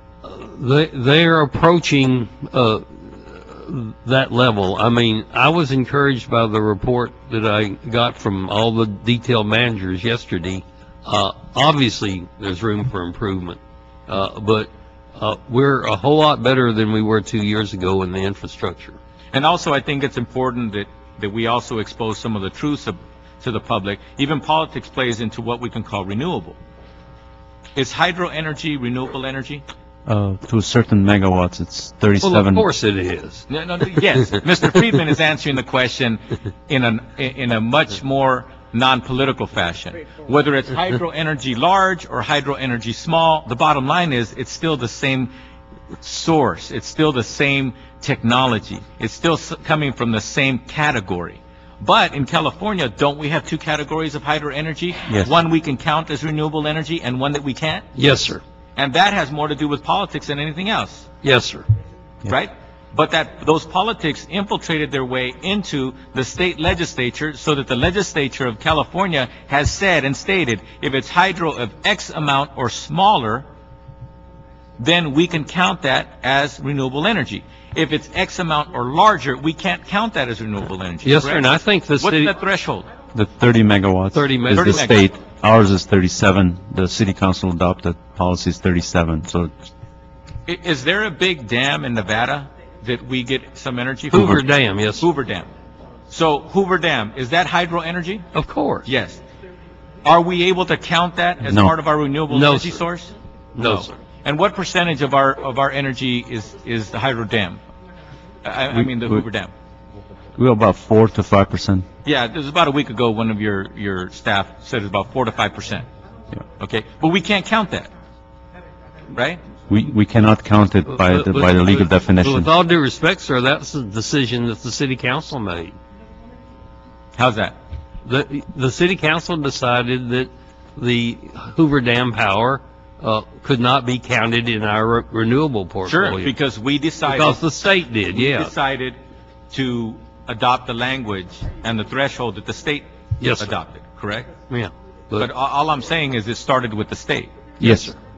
They, they are approaching, uh, that level. I mean, I was encouraged by the report that I got from all the detail managers yesterday. Uh, obviously, there's room for improvement. Uh, but, uh, we're a whole lot better than we were two years ago in the infrastructure. And also, I think it's important that, that we also expose some of the truths of- to the public. Even politics plays into what we can call renewable. Is hydro energy renewable energy? Uh, to a certain megawatts, it's Well, of 37. course it is. No, no, yes, Mr. Friedman is answering the question in an, in a much more non-political fashion. Whether it's hydro energy large or hydro energy small, the bottom line is, it's still the same source, it's still the same technology, it's still s- coming from the same category. But in California, don't we have two categories of hydro energy? Yes. One we can count as renewable energy and one that we can't? Yes, sir. And that has more to do with politics than anything else Yes, sir. Yeah. right? But that, those politics infiltrated their way into the state legislature so that the legislature of California has said and stated, if it's hydro of X amount or smaller, then we can count that as renewable energy. If it's X amount or larger, we can't count that as renewable energy. Yes, sir. And I correct? think the What's city. the threshold? The 30 megawatts 30 meg- is 30 the megawatts. state. Ours is 37. The city council adopted policy is 37. So I- Is there a big dam in Nevada that we get some energy from? Hoover Dam, yes. Hoover Dam. So Hoover Dam, is that hydro energy? Of course. Yes. Are we able to count that as No. part of our renewable No, energy sir. source? No, sir. And what percentage of our, of our energy is, is the hydro dam? I, I We- mean, the we- Hoover Dam. we're about 4 to 5 percent. Yeah, this was about a week ago, one of your, your staff said it's about four to five percent. Yeah. Okay, but we can't count that, right? We, we cannot count it by the, But- by the but- legal but- but definition. With all due respect, sir, that's a decision that the city council made. How's that? The, the city council decided that the Hoover Dam power, uh, could not be counted in our re- renewable Sure, portfolio. because we decided. Because the state did, we yeah. decided to adopt the language and the threshold that the state Yes, sir. adopted, correct? Yeah. But But, all, all I'm saying is it started with the state. Yes,